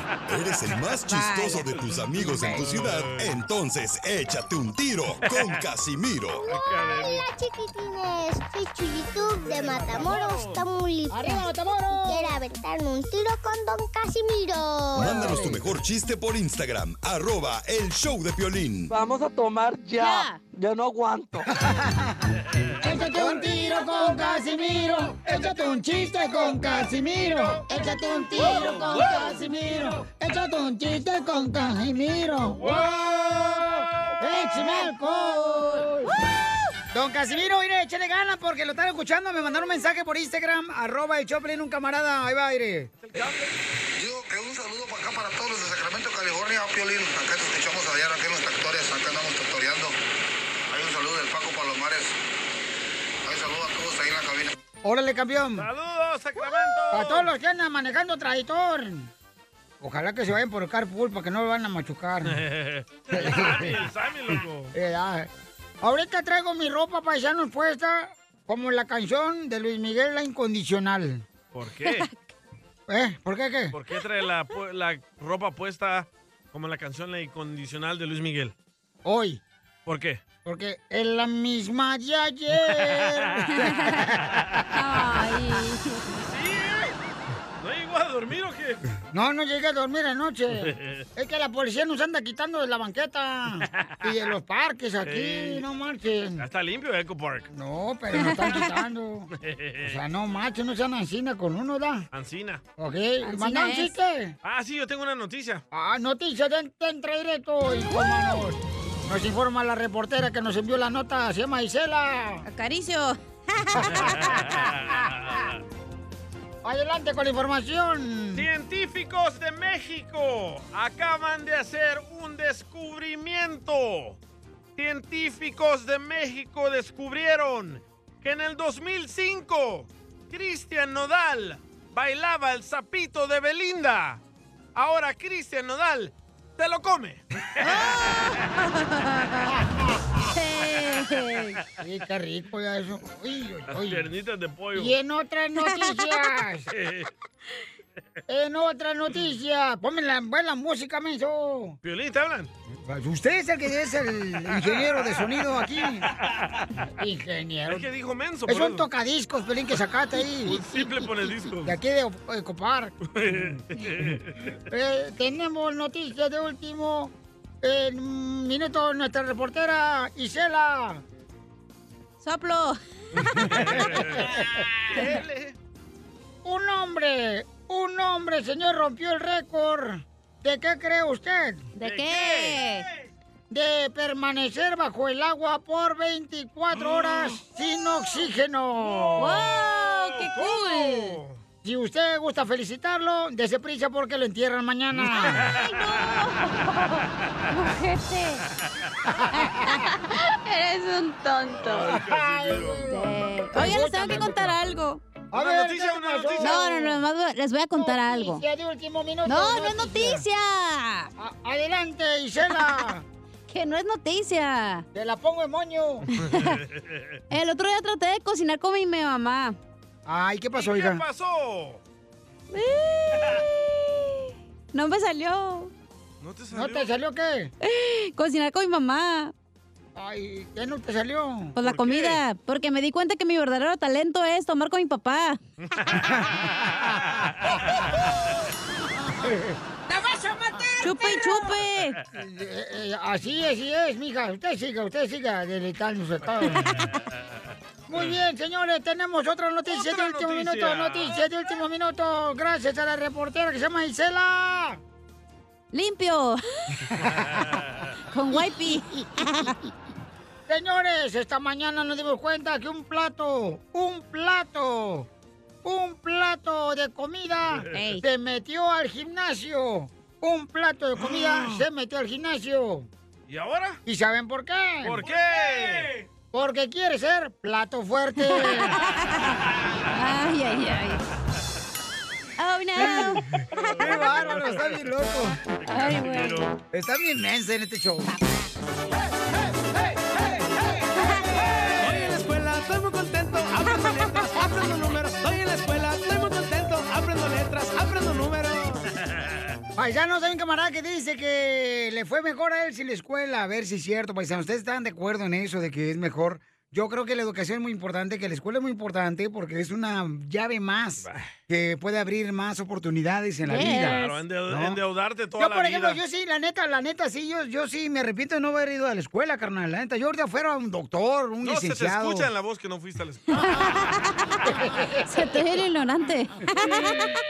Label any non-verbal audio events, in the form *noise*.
Eres el más chistoso de tus amigos en tu ciudad, entonces échate un tiro con Casimiro. Hola chiquitines, soy Chuyitub de Matamoros, Tamaulipas. ¡Arriba, Matamoros! Quiero aventarme un tiro con Don Casimiro. Mándanos tu mejor chiste por Instagram, arroba el show de Piolín. Vamos a tomar ya. Yo no aguanto. Échate un tiro con Casimiro. Échate un chiste con Casimiro. Échate un tiro con Casimiro. Échate un chiste con Casimiro. ¡Wow! ¡Échame alcohol! Don Casimiro, mire, échale ganas porque lo están escuchando. Me mandaron un mensaje por Instagram, arroba el Choplin, un camarada. Ahí va, aire. Yo, que un saludo para acá, para todos los de Sacramento, California, Piolín. Acá te escuchamos a diario, aquí en los tractores, acá andamos tractoreando. Hay un saludo del Paco Palomares. Hay un saludo a todos ahí en la cabina. Órale, campeón. Saludos, Sacramento. A todos los que andan manejando traidor. Ojalá que se vayan por el carpool para que no lo van a machucar. *laughs* el Sammy, el Sammy, loco. Eh, ah, Ahorita traigo mi ropa paisanos puesta como la canción de Luis Miguel, La Incondicional. ¿Por qué? *laughs* ¿Eh? ¿Por qué qué? ¿Por qué trae la, pu- la ropa puesta como la canción La Incondicional de Luis Miguel? Hoy. ¿Por *laughs* qué? Porque es la misma *laughs* de ayer. ¿No llegó a dormir o qué? No, no llegué a dormir anoche. Es que la policía nos anda quitando de la banqueta y de los parques aquí, Ey. no marchen. Ya está limpio Echo Park. No, pero nos están *laughs* quitando. O sea, no marchen, no sean ancina con uno, ¿da? Ancina. Ok, manda un chiste. Ah, sí, yo tengo una noticia. Ah, noticias de Entra Directo, informanos. Nos informa la reportera que nos envió la nota, se llama Isela. *laughs* Acaricio. Adelante con la información. Científicos de México acaban de hacer un descubrimiento. Científicos de México descubrieron que en el 2005 Cristian Nodal bailaba el sapito de Belinda. Ahora Cristian Nodal se lo come. Sí, qué rico ya eso. Uy, uy, Las uy. piernitas de pollo. Y en otras *laughs* noticias, en otras noticias, ponme la buena música, menso. Piolín, ¿te hablan? Usted es el que es el ingeniero de sonido aquí. Ingeniero. Es que dijo menso. por Es un eso. Pues tocadiscos, Pelín, que sacaste ahí. Un simple pone disco. De aquí de eh, Copar. Pues Eh, tenemos noticias de último eh, minuto. Nuestra reportera Isela. Soplo. *laughs* un hombre, un hombre, señor, rompió el récord. ¿De qué cree usted? ¿De qué? De permanecer bajo el agua por 24 horas sin oxígeno. Mm. ¡Wow! ¡Qué cool! Si usted gusta felicitarlo, dese prisa porque lo entierran *laughs* mañana. *laughs* Eres un tonto. Oye, les tengo que contar algo. A Una ver, noticia, ¿qué te una pasó? noticia. No, no, no, más les voy a contar algo. Noticia de último minuto. No, no es noticia. A- adelante, Isela. *laughs* que no es noticia. Te la pongo en moño. *laughs* El otro día traté de cocinar con mi mi mamá. Ay, ¿qué pasó, ¿Qué hija? pasó? No me salió. ¿No te ¿No te salió qué? *laughs* Cocinar con mi mamá. Ay, ¿qué no te salió? Pues la comida, porque me di cuenta que mi verdadero talento es tomar con mi papá. ¡La vas a matar! ¡Chupe y chupe! Eh, así es, así es, mija. Usted siga, usted siga deletando su estado. Muy bien, señores, tenemos otra noticia Otra de último noticia. minuto. Noticia de último minuto. Gracias a la reportera que se llama Isela. *laughs* ¡Limpio! Con wipey. Señores, esta mañana nos dimos cuenta que un plato, un plato, un plato de comida Ey. se metió al gimnasio. Un plato de comida se metió al gimnasio. ¿Y ahora? ¡eh! ¿Y saben por qué? ¿Por qué? Porque quiere ser plato fuerte. ay, ay, ay. Oh, no. Qué bárbaro, está bien loco. Ay, güey. Está bien mensa en este show. Estoy en la escuela, estoy muy contento, aprendo letras, aprendo números. Estoy en la escuela, estoy muy contento, aprendo letras, aprendo números. Paisanos, hay un camarada que dice que le fue mejor a él sin la escuela. A ver si es cierto, paisanos. ¿Ustedes están de acuerdo en eso de que es mejor? Yo creo que la educación es muy importante, que la escuela es muy importante porque es una llave más que puede abrir más oportunidades en la vida. Claro, endeu- ¿no? endeudarte toda Yo, la por ejemplo, vida. yo sí, la neta, la neta, sí, yo, yo sí me arrepiento de no haber ido a la escuela, carnal. La neta, yo ahorita fuera un doctor, un no se te licenciado. Ah, escucha en la voz que no fuiste a la escuela. *laughs* Se te ve el ignorante.